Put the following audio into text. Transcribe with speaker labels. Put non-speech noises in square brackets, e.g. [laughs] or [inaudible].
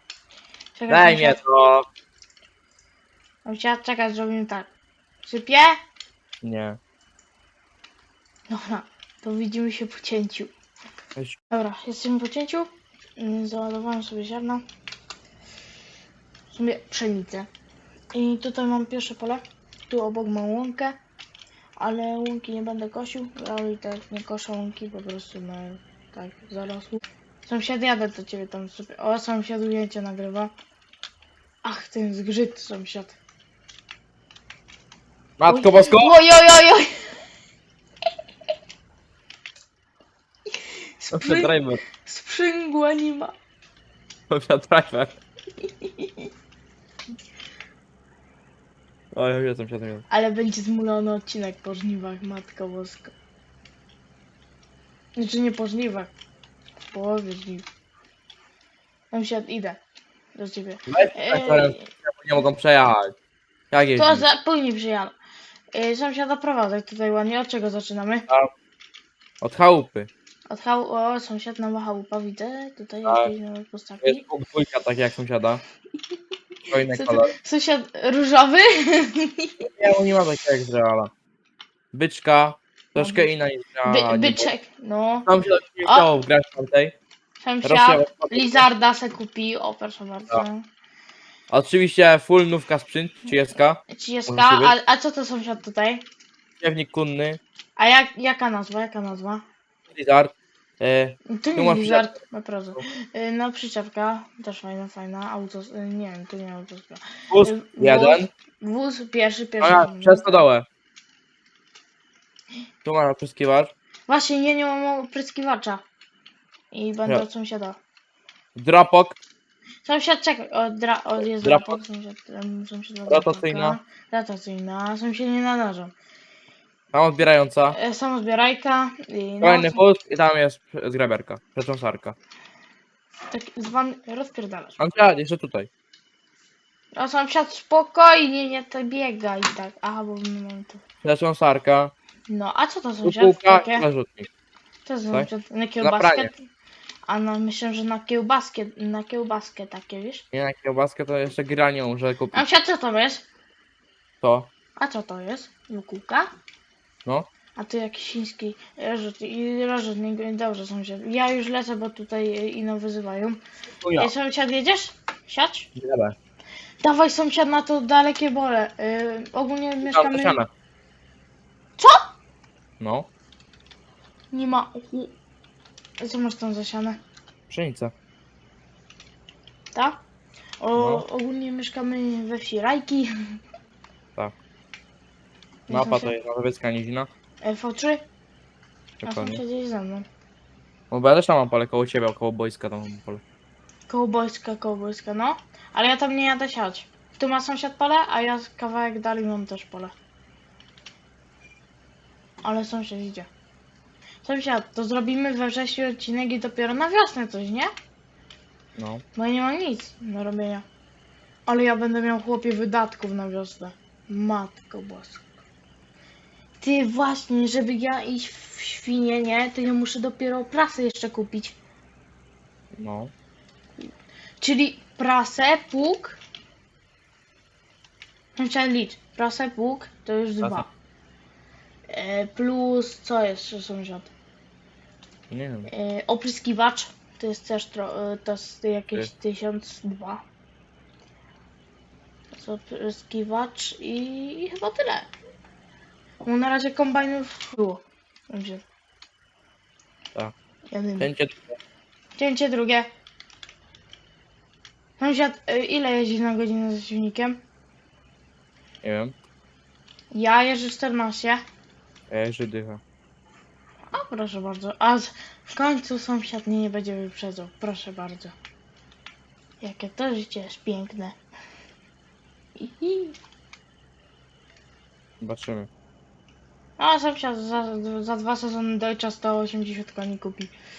Speaker 1: Czekaj,
Speaker 2: Daj mnie
Speaker 1: sąsiad.
Speaker 2: to.
Speaker 1: Sąsiad, czekaj, zrobimy tak. Sypie?
Speaker 2: Nie.
Speaker 1: Dobra, to widzimy się po cięciu.
Speaker 2: Weź.
Speaker 1: Dobra, jesteśmy po cięciu. Mm, Załadowałem sobie ziarna. W sumie pszenicę. I tutaj mam pierwsze pole. Tu obok mam łąkę. Ale łąki nie będę kosił. Ja i tak nie koszę łąki, po prostu na tak zarosły. Sąsiad jadę do ciebie tam sobie. O, sąsiad ujęcie nagrywa. Ach, ten zgrzyt sąsiad.
Speaker 2: Matko Bosko!
Speaker 1: Oj, oj, oj, oj. [laughs] Sprzy...
Speaker 2: driver.
Speaker 1: Sprzęgła nie ma.
Speaker 2: Driver. O, ja jestem, siadam, siadam.
Speaker 1: Ale będzie zmulony odcinek po żniwach, matko boska. Znaczy nie po żniwach. W połowie żniw. Sąsiad, idę. Do ciebie.
Speaker 2: Traktorem,
Speaker 1: Ej,
Speaker 2: nie mogą przejechać. Jak jeździć?
Speaker 1: to za później przyjadę. Ej, Sąsiada prowadzę tutaj ładnie. Od czego zaczynamy?
Speaker 2: Od chałupy.
Speaker 1: Od chał... O, sąsiad na chałupa widzę. Tutaj
Speaker 2: Tak.
Speaker 1: jakieś nowe
Speaker 2: jest dwójka, tak jak sąsiada. Kolejny
Speaker 1: Co
Speaker 2: kolor.
Speaker 1: ty- Sąsiad różowy?
Speaker 2: Nie, on nie ma takiego jak z Reala. Byczka, troszkę inna niż z Reala.
Speaker 1: By,
Speaker 2: nie
Speaker 1: byczek. No.
Speaker 2: było. Tam się nie
Speaker 1: O!
Speaker 2: chciało wgrać tamtej.
Speaker 1: Sąsiad
Speaker 2: Rosja-
Speaker 1: Lizarda se kupi. O, proszę bardzo.
Speaker 2: Tak. Oczywiście full nówka sprzęt, 30.
Speaker 1: Trzydziestka.
Speaker 2: Może się
Speaker 1: A, a co to sąsiad tutaj?
Speaker 2: Piewnik kunny,
Speaker 1: A jak, jaka nazwa? Jaka nazwa?
Speaker 2: Lizard. E,
Speaker 1: To
Speaker 2: Tu
Speaker 1: nie
Speaker 2: masz
Speaker 1: Lizard, naprawdę. Y, No przyczepka, też fajna, fajna. Auto, y, nie wiem, to nie auto.
Speaker 2: bus
Speaker 1: Y,
Speaker 2: jeden.
Speaker 1: Wóz pierwszy, pierwszy. no.
Speaker 2: przez stodołę. Tu mam opryskiwacz.
Speaker 1: Właśnie, nie, nie mam opryskiwacza. I będę od sąsiada.
Speaker 2: Dropok.
Speaker 1: Sąsiad, czekaj, o, dra, o jest
Speaker 2: Drapot.
Speaker 1: drapot, sąsiad, em, sąsiad
Speaker 2: Rotacyjna.
Speaker 1: Rotacyjna, sąsiad nie nadarzą.
Speaker 2: Tam odbierająca.
Speaker 1: E, Samozbierajka i no,
Speaker 2: Kolejny wóz i tam jest zgraberka. Przecząsarka.
Speaker 1: tak zwany rozpierdalacz.
Speaker 2: Antia, jeszcze tutaj.
Speaker 1: O sąsiad, spokojnie, nie to biega i tak. Aha, bo my mamy tu.
Speaker 2: Przecząsarka.
Speaker 1: No, a co to sąsiad
Speaker 2: Kukułka
Speaker 1: takie?
Speaker 2: i narzutnik.
Speaker 1: To jest
Speaker 2: Tak?
Speaker 1: na
Speaker 2: pranie.
Speaker 1: kiełbaskę? A no, myślę, że na kiełbaskę, na kiełbaskę takie, wiesz?
Speaker 2: Nie na kiełbaskę to jeszcze granią muszę kupić.
Speaker 1: Sąsiad, co to jest?
Speaker 2: To.
Speaker 1: A co to jest? Kukułka?
Speaker 2: No.
Speaker 1: A tu jakiś chiński rożet i rożet, nie- dobrze sąsiad. Ja już lecę, bo tutaj e, ino wyzywają.
Speaker 2: Tu ja.
Speaker 1: Ej, sąsiad, jedziesz? Siadź?
Speaker 2: Jadę.
Speaker 1: Dawaj sąsiad na to dalekie bole. Yy, ogólnie mieszkamy... Co?
Speaker 2: No.
Speaker 1: Nie ma... Co masz tam zasiane?
Speaker 2: Pszenica.
Speaker 1: Tak? O,
Speaker 2: No.
Speaker 1: Ogólnie mieszkamy we wsi Rajki.
Speaker 2: Mapa to jest Mazowiecka Nizina.
Speaker 1: E, V3? A
Speaker 2: Dokładnie.
Speaker 1: sąsiad jest ze mną.
Speaker 2: No bo ja też tam mam pole koło ciebie, koło boiska tam mam pole.
Speaker 1: Koło boiska, koło boiska, no. Ale ja tam nie jadę siać. Tu ma sąsiad pole, a ja kawałek dalej mam też pole. Ale sąsiad idzie. Sąsiad, to zrobimy we wrześniu odcinek i dopiero na wiosnę coś, nie?
Speaker 2: No.
Speaker 1: Bo ja nie mam nic do robienia. Ale ja będę miał chłopie wydatków na wiosnę. Matko boska. Ty właśnie, żeby ja iść w świnie, nie? To ja muszę dopiero prasę jeszcze kupić.
Speaker 2: No.
Speaker 1: Czyli prasę, pług. Trzeba licz. Prasę, pług to już dwa. E, plus co jeszcze sąsiad?
Speaker 2: Nie wiem.
Speaker 1: E, opryskiwacz to jest też tro, e, to jest jakieś
Speaker 2: Ty.
Speaker 1: tysiąc dwa. To jest opryskiwacz i, i chyba tyle. Bo na razie kombajnów było. Dobrze.
Speaker 2: Tak.
Speaker 1: Jedyny.
Speaker 2: Cięcie
Speaker 1: Cięcie drugie. Sąsiad, y, ile jeździsz na godzinę ze silnikiem?
Speaker 2: Nie wiem.
Speaker 1: Ja jeżdżę 14.
Speaker 2: Ja jeszcze dycha.
Speaker 1: A proszę bardzo. A z- w końcu sąsiad mnie nie będzie wyprzedzał. Proszę bardzo. Jakie to życie jest piękne. Ihi.
Speaker 2: Zobaczymy.
Speaker 1: A sąsiad za, za dwa sezony Deutscha 180 koni kupi.